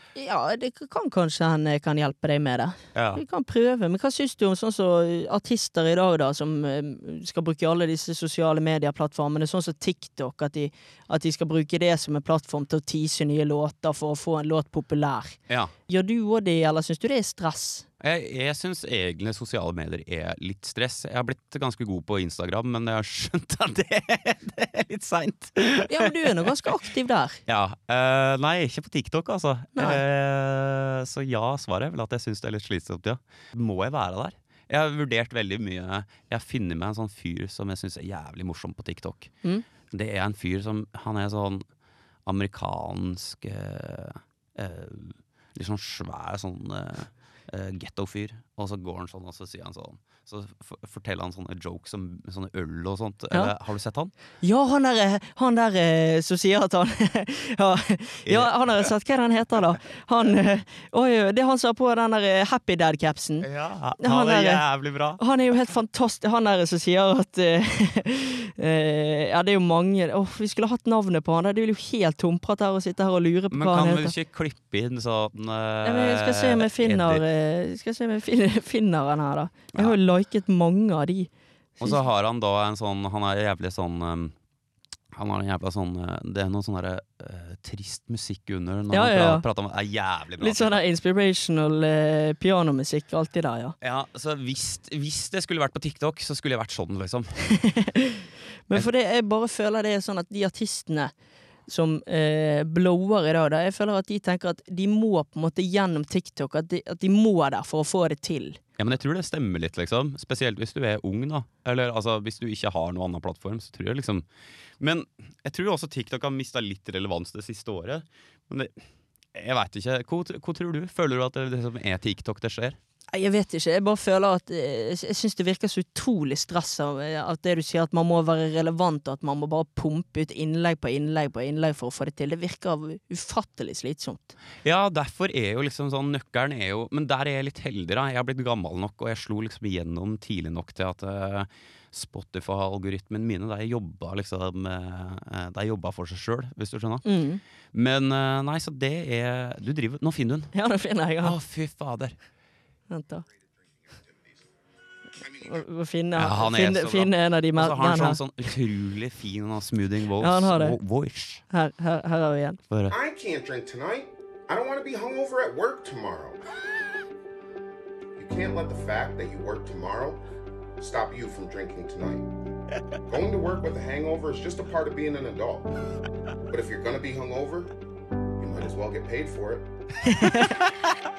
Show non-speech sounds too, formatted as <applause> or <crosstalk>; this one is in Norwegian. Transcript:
Ja, det kan kanskje han eh, kan hjelpe deg med det. Ja. Vi kan prøve. Men hva syns du om sånn som artister i dag, da, som eh, skal bruke alle disse sosiale medieplattformene, sånn som TikTok, at de, at de skal bruke det som en plattform til å tease nye låter for å få en låt populær. ja. Gjør du òg det, eller syns du det er stress? Jeg, jeg syns egentlig sosiale medier er litt stress. Jeg har blitt ganske god på Instagram, men jeg har skjønt at det, det er litt seint. Ja, men du er nå ganske aktiv der. <laughs> Ja. Uh, nei, ikke på TikTok, altså. Eh, så ja, svaret er vel at jeg syns det er litt slitsomt, ja. Må jeg være der? Jeg har vurdert veldig mye. Jeg funnet meg en sånn fyr som jeg syns er jævlig morsom på TikTok. Mm. Det er en fyr som Han er sånn amerikansk uh, eh, Litt sånn svær sånn eh, eh, getto-fyr. Og så går han sånn, og så sier han sånn Så forteller han sånne jokes om sånne øl og sånt. Ja. Eller, har du sett han? Ja, han der, han der eh, som sier at han <laughs> ja, ja, han har sett hva er det han heter, da. Han eh, Oi, det er han som har på den der eh, Happy Dad-capsen. Ja, han han er jævlig bra. Han er jo helt fantastisk. Han der som sier at eh, <laughs> eh, Ja, det er jo mange Åh, Vi skulle hatt navnet på han. der. Det er jo helt tomprat her å sitte her og lure på Men hva kan vi ikke klippe inn sånn Ja, men jeg skal se om jeg finner, eh, skal se om jeg finner, <laughs> finner han her, da. Jeg har jo liket mange av de. Og så har han da en sånn Han er jævlig sånn um, Han har en jævla sånn uh, Det er noe sånn derre uh, trist musikk under når Ja, han ja, ja. prater om det. er jævlig bra. Litt sånn der inspirational uh, pianomusikk alltid der, ja. Ja, så hvis, hvis det skulle vært på TikTok, så skulle jeg vært sånn, liksom. <laughs> Men for det, jeg bare føler det er sånn at de artistene som eh, blower i dag, da, jeg føler at de tenker at de må på en måte gjennom TikTok, at de, at de må der for å få det til. Ja, men jeg tror det stemmer litt, liksom. Spesielt hvis du er ung, da. Eller altså, hvis du ikke har noen annen plattform, så tror jeg liksom Men jeg tror også TikTok har mista litt relevans det siste året. Men det, jeg veit ikke. Hvor, hva, tror du? Føler du at det som er TikTok det skjer? Jeg vet ikke. Jeg bare føler at eh, Jeg syns det virker så utrolig stress av eh, at det du sier at man må være relevant, og at man må bare pumpe ut innlegg på innlegg på innlegg for å få det til. Det virker ufattelig slitsomt. Ja, derfor er jo liksom sånn Nøkkelen er jo Men der er jeg litt heldig, da. Jeg har blitt gammel nok, og jeg slo liksom igjennom tidlig nok til at eh, Spotify-algoritmen mine, der jobba liksom Der De jobba for seg sjøl, hvis du skjønner. Mm. Men nei, så det er Du driver Nå finner du den. Ja, nå finner jeg. Å, Ja. fy fader. Vent, da. Å finne, Ja, han finne, finne en av de så har han den sånn, sånn utrolig fin smoothing voice. Ja, han har det. voice. Her, her, her er vi igjen. Høre. I can't drink tonight. I don't want to be hungover at work tomorrow. You can't let the fact that you work tomorrow stop you from drinking tonight. <laughs> Going to work with a hangover is just a part of being an adult. But if you're going to be hungover, as well get paid for it.